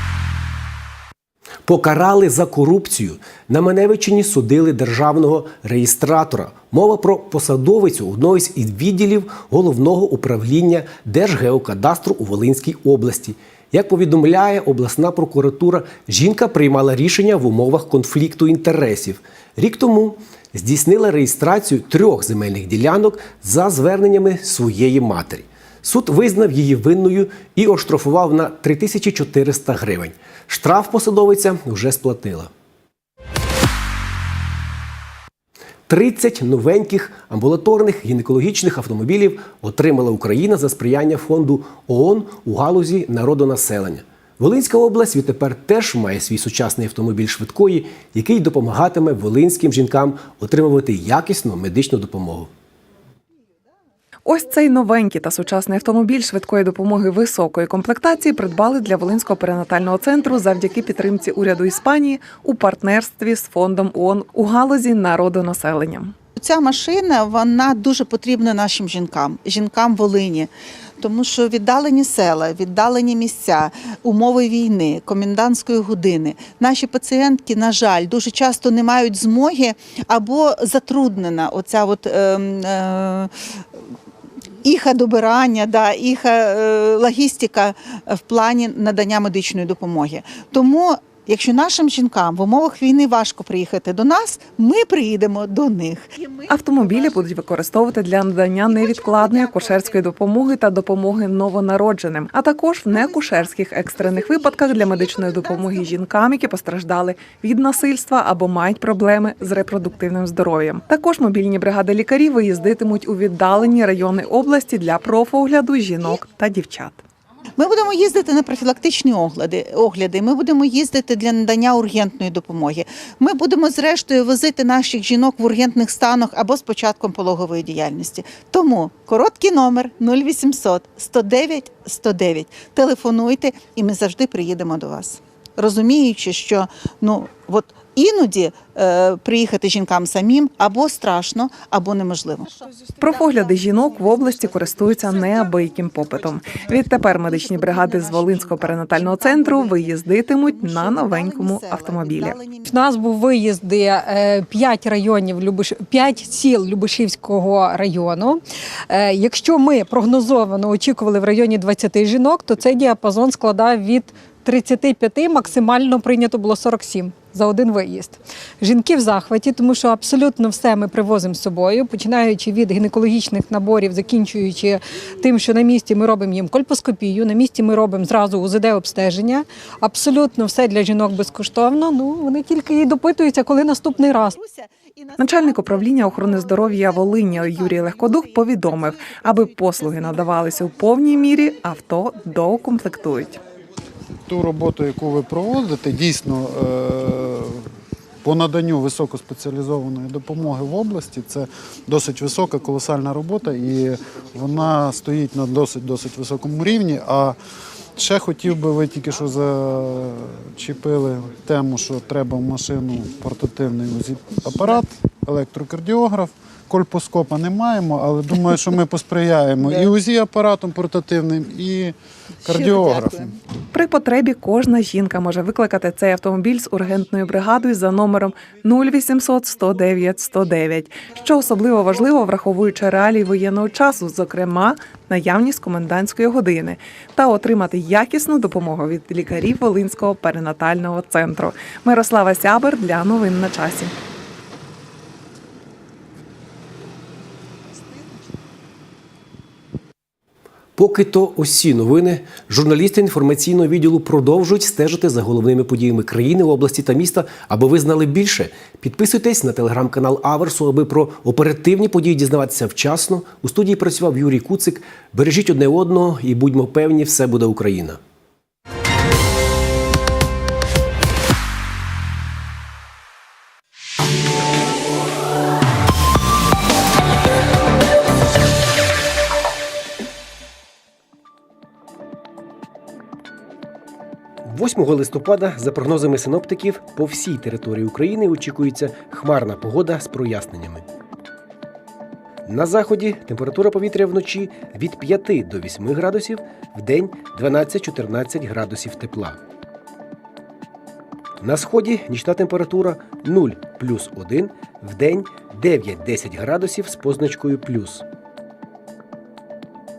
Покарали за корупцію. На Маневичині судили державного реєстратора. Мова про посадовицю одного із відділів головного управління Держгеокадастру у Волинській області. Як повідомляє обласна прокуратура, жінка приймала рішення в умовах конфлікту інтересів. Рік тому здійснила реєстрацію трьох земельних ділянок за зверненнями своєї матері. Суд визнав її винною і оштрафував на 3400 гривень. Штраф посадовиця вже сплатила. 30 новеньких амбулаторних гінекологічних автомобілів отримала Україна за сприяння фонду ООН у галузі народонаселення. Волинська область відтепер теж має свій сучасний автомобіль швидкої, який допомагатиме волинським жінкам отримувати якісну медичну допомогу. Ось цей новенький та сучасний автомобіль швидкої допомоги високої комплектації придбали для Волинського перинатального центру завдяки підтримці уряду Іспанії у партнерстві з фондом ООН у галузі народонаселення. Ця машина вона дуже потрібна нашим жінкам, жінкам Волині. Тому що віддалені села, віддалені місця, умови війни, комендантської години. Наші пацієнтки, на жаль, дуже часто не мають змоги або затруднена оця от, е, е, іха добирання, да, їх е, логістика в плані надання медичної допомоги. Тому, якщо нашим жінкам в умовах війни важко приїхати до нас, ми приїдемо до них. Автомобілі будуть використовувати для надання невідкладної акушерської допомоги та допомоги новонародженим, а також в неакушерських екстрених випадках для медичної допомоги жінкам, які постраждали від насильства або мають проблеми з репродуктивним здоров'ям. Також мобільні бригади лікарів виїздитимуть у віддалені райони області для профогляду жінок та дівчат. Ми будемо їздити на профілактичні огляди. огляди. Ми будемо їздити для надання ургентної допомоги. Ми будемо зрештою возити наших жінок в ургентних станах або з початком пологової діяльності. Тому короткий номер 0800 109 109. Телефонуйте, і ми завжди приїдемо до вас. Розуміючи, що ну от іноді е, приїхати жінкам самим або страшно, або неможливо. Профогляди жінок в області користуються неабияким попитом. Відтепер медичні бригади з Волинського перинатального центру виїздитимуть на новенькому автомобілі. В нас був виїзди 5 районів Любиш... 5 сіл Любишівського району. Е, Якщо ми прогнозовано очікували в районі 20 жінок, то цей діапазон складав від 35, максимально прийнято було 47 за один виїзд. Жінки в захваті, тому що абсолютно все ми привозимо з собою, починаючи від гінекологічних наборів, закінчуючи тим, що на місці ми робимо їм кольпоскопію, на місці ми робимо зразу УЗД обстеження. Абсолютно все для жінок безкоштовно. Ну вони тільки і допитуються, коли наступний раз. Начальник управління охорони здоров'я Волині Юрій Легкодух повідомив, аби послуги надавалися у повній мірі, авто доукомплектують. ту роботу, яку ви проводите, дійсно е, по наданню високоспеціалізованої допомоги в області це досить висока, колосальна робота, і вона стоїть на досить досить високому рівні. А ще хотів би, ви тільки що зачепили тему, що треба в машину портативний апарат, електрокардіограф. Кольпоскопа не маємо, але думаю, що ми посприяємо і УЗІ апаратом портативним, і кардіографом. При потребі кожна жінка може викликати цей автомобіль з ургентною бригадою за номером 0800 109 109, що особливо важливо, враховуючи реалії воєнного часу, зокрема наявність комендантської години, та отримати якісну допомогу від лікарів Волинського перинатального центру. Мирослава Сябер для новин на часі. Поки то усі новини, журналісти інформаційного відділу продовжують стежити за головними подіями країни, області та міста. Аби ви знали більше, підписуйтесь на телеграм-канал Аверсу, аби про оперативні події дізнаватися вчасно. У студії працював Юрій Куцик. Бережіть одне одного і будьмо певні, все буде Україна. – 8 листопада, за прогнозами синоптиків, по всій території України очікується хмарна погода з проясненнями. На заході температура повітря вночі від 5 до 8 градусів, вдень 12-14 градусів тепла. На сході нічна температура 0 плюс 1, вдень 9-10 градусів з позначкою плюс.